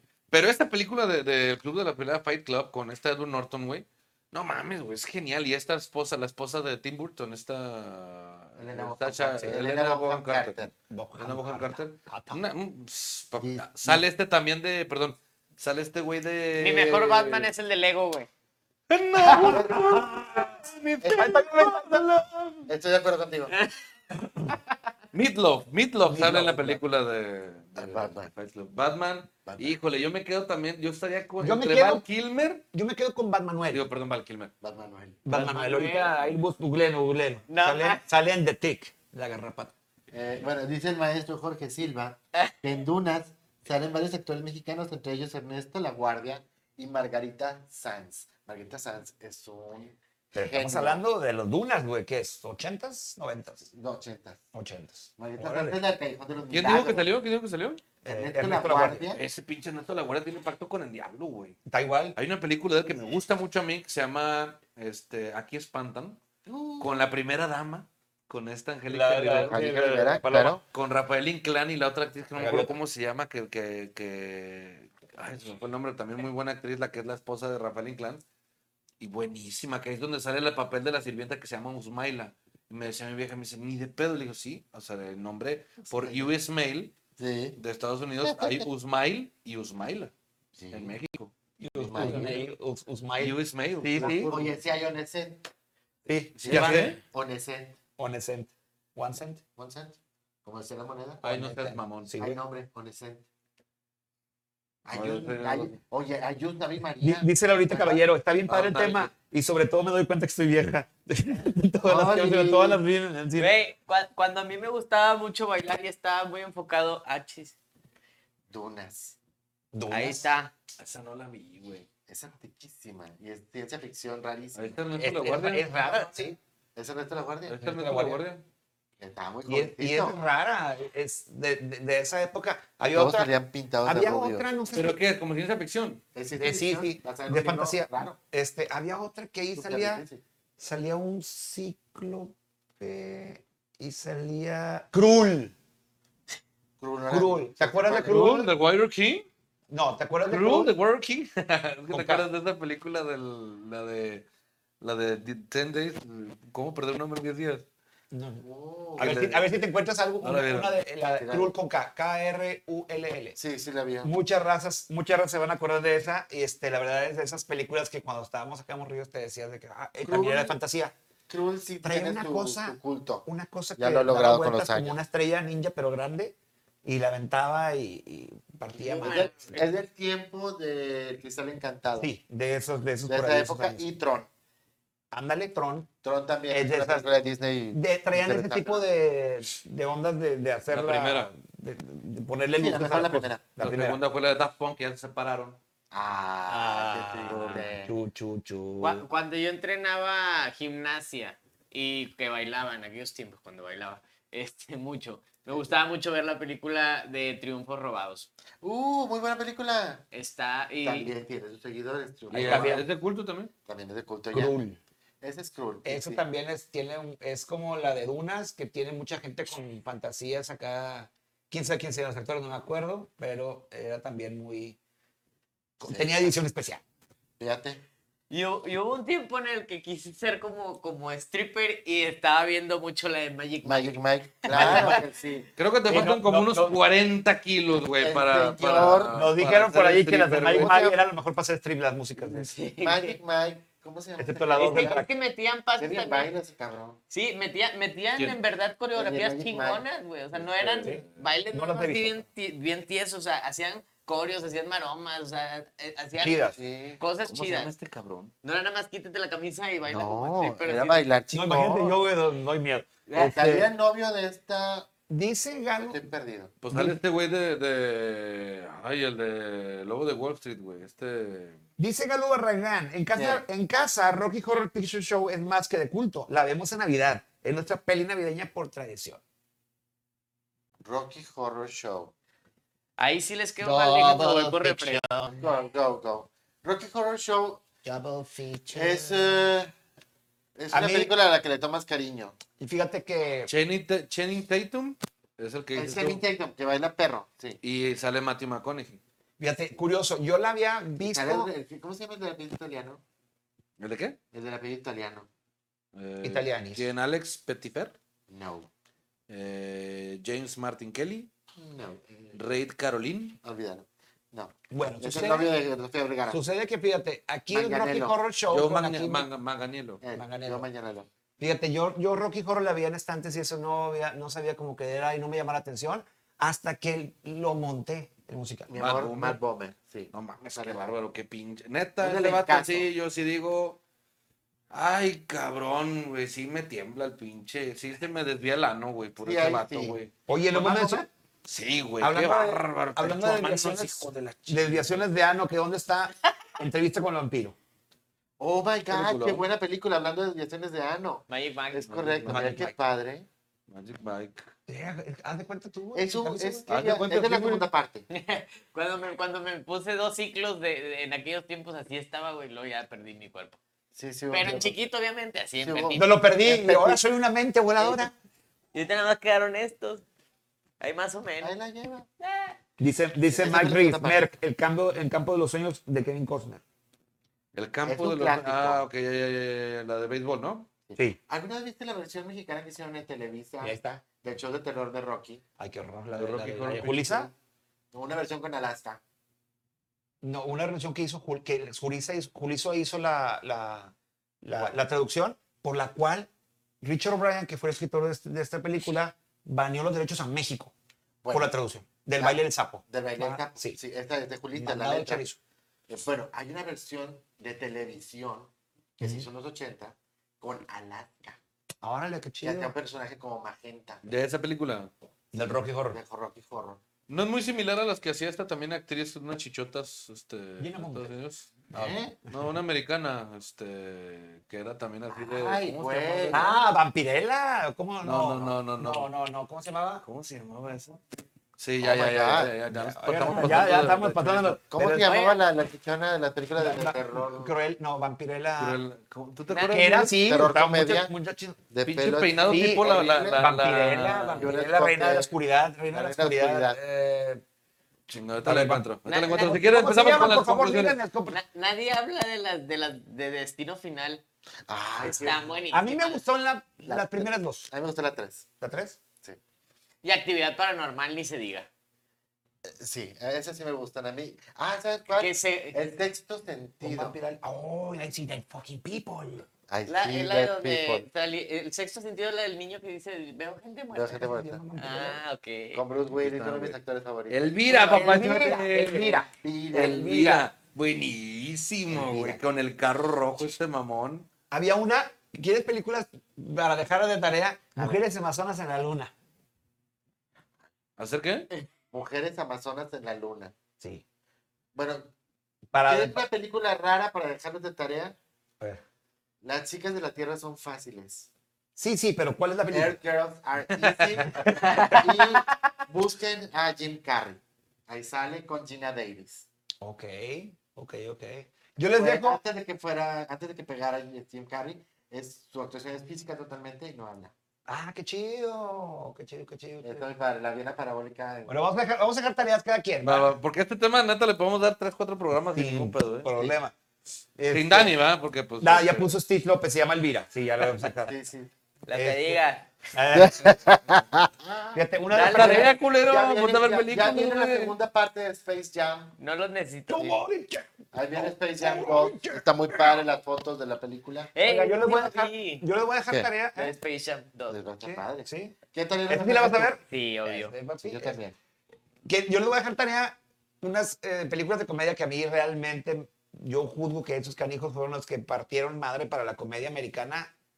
Pero esta película del de, del Club de la Pelea Fight Club con esta Edward Norton, güey. No mames, güey, es genial. Y esta esposa, la esposa de Tim Burton, esta. Elena esta Bonham cha- Carter. Elena Elena Bonham Bonham Carter. Carter. Elena Bonham Carter. Carter. Una- un- pss, pa- Y- sale este también de. Perdón. Sale este güey de. Mi mejor Batman es el de Lego, güey. Estoy de acuerdo contigo. Meatloaf, Meatloaf sale en la Meatloaf, película de, Ah, de- Batman. Fight Club. Batman. Batman. Híjole, yo me quedo también, yo estaría con Yo me entre quedo- Val Kilmer, Yo me quedo con Batmanuel. digo, perdón, Val Kilmer. Batman Noel. Batmanuel, ahorita ahí bus- googleen, googleen. No, sale, ma- sale en The Tick, la garrapata. Eh, bueno, dice el maestro Jorge Silva que en Dunas salen varios actores mexicanos, entre ellos Ernesto La Guardia y Margarita Sanz. Margarita Sanz es un Pero estamos genio. hablando de los Dunas, güey, ¿qué es? ¿80s? ¿90s? No, ochentas. 80s. Margarita Órale. Sanz es la del Callejón de los ¿Quién dijo que Milagros. salió? ¿Quién dijo que salió? Ernesto, Eh, La Ernesto La Guardia. Guardia. Ese pinche Nato La Guardia tiene un pacto con el diablo, güey. Está igual. Hay una película de él que me gusta mucho a mí que se llama este, Aquí espantan, con la primera dama, con esta Angélica Rivera, Angélica Rivera, Paloma, claro. con Rafael Inclán y la otra actriz que no me acuerdo Gaviota. cómo se llama, que, que, que ay, se me fue el nombre, también muy buena actriz, la que es la esposa de Rafael Inclán, y buenísima, que ahí es donde sale el papel de la sirvienta que se llama Usmaila. Y me decía mi vieja, me dice, ni de pedo, le digo, sí, o sea, el nombre por US Mail Sí, de Estados Unidos hay Usmail y Usmaila sí. en México. Usmail. Us- Usmail. US Mail. Sí, sí. Oye, sí hay Onesen. Sí, Sí, ya van, sé. ¿eh? Onesen. One cent. One cent. Onsen. Como decía la moneda. Ay, no seas mamón. Sí, Hay güey. nombre, Onesen. Hay Ahora un- tenemos- hay- oye, hay un David Di- María. Dice ahorita, caballero, está bien padre Ah, el dale. tema y sobre todo me doy cuenta que estoy vieja. todas las Oli. canciones, todas las vi en el cine. Güey, cua- cuando a mí me gustaba mucho bailar y estaba muy enfocado, ah, chis. Dunas. Ahí está. Esa no la vi, güey. Es antiquísima y es ciencia ficción Ahí rarísima. está Es, este, Ernesto La es- Guardia. es rara, sí. ¿Es Ernesto La Guardia? Ahí está Ernesto Ernesto La Guardia. Estaba muy Y es, jovencito. y es rara, es de, de- de esa época. Había Todos otra, salían pintados de había rubio. otra, no sé, ¿Pero qué? es? ¿Como ciencia ficción? Es de, ciencia Eh, sí, ficción, sí, basada en un de libro fantasía. raro. Este, había otra que ahí Súper salía, difícil. salía un cíclope y salía Krul. Cruel, no era- Krul. ¿Te acuerdas de ¿Cuál? ¿Rule? Krul? ¿The Warrior King? No, ¿te acuerdas de ¿Rule? Krul? ¿The Warrior King? ¿Es que ¿Te Con acuerdas de esa película del, la de... La de 10 Days, ¿cómo perder un hombre en 10 días? No. Oh, A ver, si, a ver si te encuentras algo, No la una, veo. una de la de Sí, la Krul veo. con K, K-R-U-L-L. Sí, sí la vi. Muchas razas, muchas razas se van a acordar de esa. Y este, la verdad es de esas películas que cuando estábamos acá en Ríos te decías de que ah, eh, Krul. también era de fantasía. Cruel sí Traía tiene una su, cosa- su culto. Una cosa Ya que lo ha daba logrado con vueltas los años. como una estrella ninja, pero grande, y la aventaba y, y partía Es mal. del, es del tiempo de Cristal Encantado. Sí, de esos, de esos De por esa ahí, esos época. años. Y Tron. Ándale, Tron. Tron también. Es Es de una esas- película de Disney. De, traían ese interesante. tipo de, de ondas de, de hacer La primera. De, de ponerle Sí, luz. la mejor la primera. La, segunda fue la de Daft Punk, que ya se separaron. Ah, qué triste. chu, chu, chu. Cu- Cuando yo entrenaba gimnasia y que bailaba en aquellos tiempos cuando bailaba, este mucho. Me gustaba mucho ver la película de Triunfos Robados. Uh, muy buena película. Está y También tiene sus seguidores. True. Y, está bien. eh, ¿Es de culto también? También es de culto pues, ya. Krul. Ese es Cruel. sí, Eso sí. también es, tiene, un- es como la de Dunas, que tiene mucha gente con fantasías acá. Quién sabe quién sean los actores, no me acuerdo, pero era también muy. Sí. Tenía edición especial. Fíjate. y hu- y hubo un tiempo en el que quise ser como, como stripper y estaba viendo mucho la de Magic Mike. Magic Mike. Claro que sí. Creo que te Sí, faltan no, como no, unos no. 40 kilos, güey, El para, señor para... nos para Nos dijeron hacer por ahí que las de stripper, Magic güey. güey. Mike era lo mejor para hacer strip las músicas. de esas. Sí. Magic Mike. ¿Cómo se llama? Excepto la dos del Es que metían pasos Qué bien también. baila ese cabrón. Sí, metían, metían en verdad coreografías Magic chingonas, güey. O sea, no eran Sí. bailes No no las he visto. bien, ti- bien tiesos. O sea, hacían coreos, hacían maromas, o sea, eh, hacían Chidas. Sí. cosas ¿Cómo se llama chidas. este cabrón? No era nada más quítate la camisa y baila como No, stripper. era así. bailar No, chico. imagínate, yo güey, no- no hay miedo. Salía el novio de esta. Dice Galo. Estoy perdido. Pues sale este güey de, de... Ay, el de... Lobo de Wall Street, güey. Este... Dice Galo Barragán, en casa, en casa, Rocky Horror Picture Show es más que de culto. La vemos en Navidad. Es nuestra peli navideña por tradición. Rocky Horror Show. Ahí sí les quedó No, mal, déjate, voy no, por qué refresco. Go, go, go. Rocky Horror Show Double feature. es. eh, es A una mí- película a la que le tomas cariño. Y fíjate que Channing, Ta- Channing Tatum es el que Es dices tú. Channing Tatum, que baila perro. Sí. Y sale Matthew McConaughey. Fíjate, curioso, yo la había visto Sale el- el- ¿Cómo se llama el del apellido italiano? ¿El de qué? El del apellido italiano. Eh, Italianis. ¿Quién? Alex Petitfer, No. eh, James Martin Kelly, No. eh, Reid Caroline. Olvídalo. No. Bueno, Es sucede- el novio de Sofía Vergara. Sucede que, fíjate, aquí en Rocky Manganiello. Horror Show, Yo con aquí- Manganielo. Eh, Manganero. yo mañana lo. fíjate, yo, yo Rocky Horror la veía en estantes y eso no, había- no sabía cómo que era y no me llamaba la atención hasta que lo monté, el musical. Mi Matt amor, Bomer. Matt Bomer. Sí. No mames, Dale, qué dale. bárbaro, qué pinche. Neta, Dale este el vato caso. sí, yo sí digo. Ay, cabrón, güey, sí me tiembla el pinche. Sí se me desvía el ano, güey, por Sí, ese ahí vato, sí. güey. Oye, lo Mamá, hemos mencio- mamá. Sí, güey, qué Hablando de- bárbaro. hablando de Pecho Manos, desviaciones- hijo de la chingada. desviaciones de ano, que dónde está entrevista con el vampiro. Oh my God, Película. qué buena película hablando de desviaciones de ano. Magic Mike. Es correcto, Magic mira qué Mike. padre. Magic Mike. Eh, Haz de cuenta tú. güey, Es, un, ¿sabes? es, Ah, que ya- ¿te cuento es de la aquí, güey? segunda parte. Cuando me, cuando me puse dos ciclos de, de- en aquellos tiempos, así estaba, güey, luego ya perdí mi cuerpo. Sí, sí, Pero obvio. en chiquito, obviamente, así en Sí, petit. No lo perdí y ahora soy una mente voladora. Y ahorita nada más quedaron estos. Ahí más o menos. Ahí la lleva. Dice, dice Esa Mike es la Reeves, segunda parte. Merck, el, cambio, el campo de los sueños de Kevin Costner. El Es campo un de los. clásico. Ah, ok, ya, ya, ya, ya, la de béisbol, ¿no? Sí. ¿Alguna vez viste la versión mexicana que hicieron en Televisa Y ahí está. del show de terror de Rocky? Ay, qué horror. La de de, la Rocky de- la Horror de Picture Julissa. Una versión con Alaska. No, una relación que hizo Jul- que Julissa hizo, Julissa hizo la, la, la, la traducción, por la cual Richard O'Brien, que fue el escritor de, este- de esta película, baneó los derechos a México Bueno, por la traducción del Ah, baile del sapo. del baile del Ah, capo. sí. Sí, esta es de Julita, Mandado la al letra. chorizo. Eh, Bueno, hay una versión de televisión que se Ujú. hizo en los 80 con Alaska. Ahora le qué Que hacía un chido. personaje como magenta De esa película. Del Rocky Horror. de Rocky Horror. No es muy similar a las que hacía esta también actriz, unas chichotas, este. de Gina Montes. Estados Unidos. Ah, ¿Eh? No, una americana, este, que era también así de. Ay, ¿cómo se güey. llamaba? Ah, Vampirella. ¿Cómo No, no, no, no, no. No, no, no. ¿Cómo se llamaba? ¿Cómo se llamaba esa? Sí, Oh ya, ya, ya, my God. ya, ya, ya, nos Oigan, estamos ya, pasando ya de- estamos de- pasando. ¿Cómo Pero- se llamaba la, la chichona de las películas de La- terror? Cruel, no, Vampirella. Cruel- ¿Cómo- ¿Tú te Una acuerdas? Que era güey? así, Terror estaba mucho- comedia. mucho chido. De Pinche pelo- peinado Sí, tipo la, la, horrible. la, Vampirella, la- Vampirella, reina de la oscuridad, reina de la Reina de la oscuridad. oscuridad. eh, Chingada, ahorita la encuentro. ahorita la Na- encuentro. na- Si quieres, ¿cómo se empezamos llama? con las Por favor, conclusiones. díganos, compa- Na- nadie habla de las de las de destino final. Ay, sí. Está buenísimo. A mí me gustó en la- La- las primeras dos. A mí me gustó la 3. ¿La tres? Y actividad paranormal ni se diga. Sí, esas sí me gustan a mí. Ah, ¿sabes cuál? Que se, El texto Con sentido. Vampirella. Oh, I see that fucking people. Ay, la, sí, es la dead de donde people. sali- el sexto sentido es la del niño que dice veo gente De la muerta. gente muerta. Ah, ok. Con Bruce Willis, Está, uno de mis güey. actores favoritos. Elvira, papá. Elvira. Pues Elvira. Elvira. Buenísimo, güey. Con el carro rojo ese mamón. Había una, ¿quieres películas para dejar de tarea? Mujeres Amazonas en la Luna. ¿Hacer qué? Mujeres Amazonas en la Luna. Sí. Bueno, Para, ¿quieres una película rara para dejarnos de tarea? A ver. Las chicas de la Tierra son fáciles. sí, sí, pero ¿cuál es la película? Air Girls are easy. y busquen a Jim Carrey. Ahí sale con Gina Davis. Ok, ok, ok. Yo les Fue dejo. Antes de que fuera, antes de que pegara Jim Carrey, es, su actuación es física totalmente y no habla. Ah, qué chido, qué chido, qué chido. qué Está chido. muy padre, la viena parabólica. eh. Bueno, vamos a dejar, vamos a dejar tareas cada quien. Va, ¿va? va, Porque a este tema, neta, le podemos dar 3, 4 programas sin ningún pedo, ¿eh? problema. Sin Este, Dani, ¿va? Porque pues. da, ya este, puso Steve López, se llama Elvira. Sí, ya la vamos a sacar. Sí, sí. La Este- que diga. Eh, Fíjate, una de Dale, las Tarea, culero. Ya ponte a ver viene, ya- películas, ya viene la güey. segunda parte de Space Jam. No los necesito. Ahí viene Space Jam 2. Está muy padre las fotos de la película. Ey, Oiga, yo les voy a dejar, sí. yo les voy a dejar ¿Qué? tarea. La de ¿eh? Space Jam 2. Está Sí, padre. Sí. ¿Qué tal? ¿Esta sí la vas a ver? Sí, obvio. Este, papi, Sí, yo también. que yo les voy a dejar tarea unas eh, películas de comedia que a mí realmente yo juzgo que esos canijos fueron los que partieron madre para la comedia americana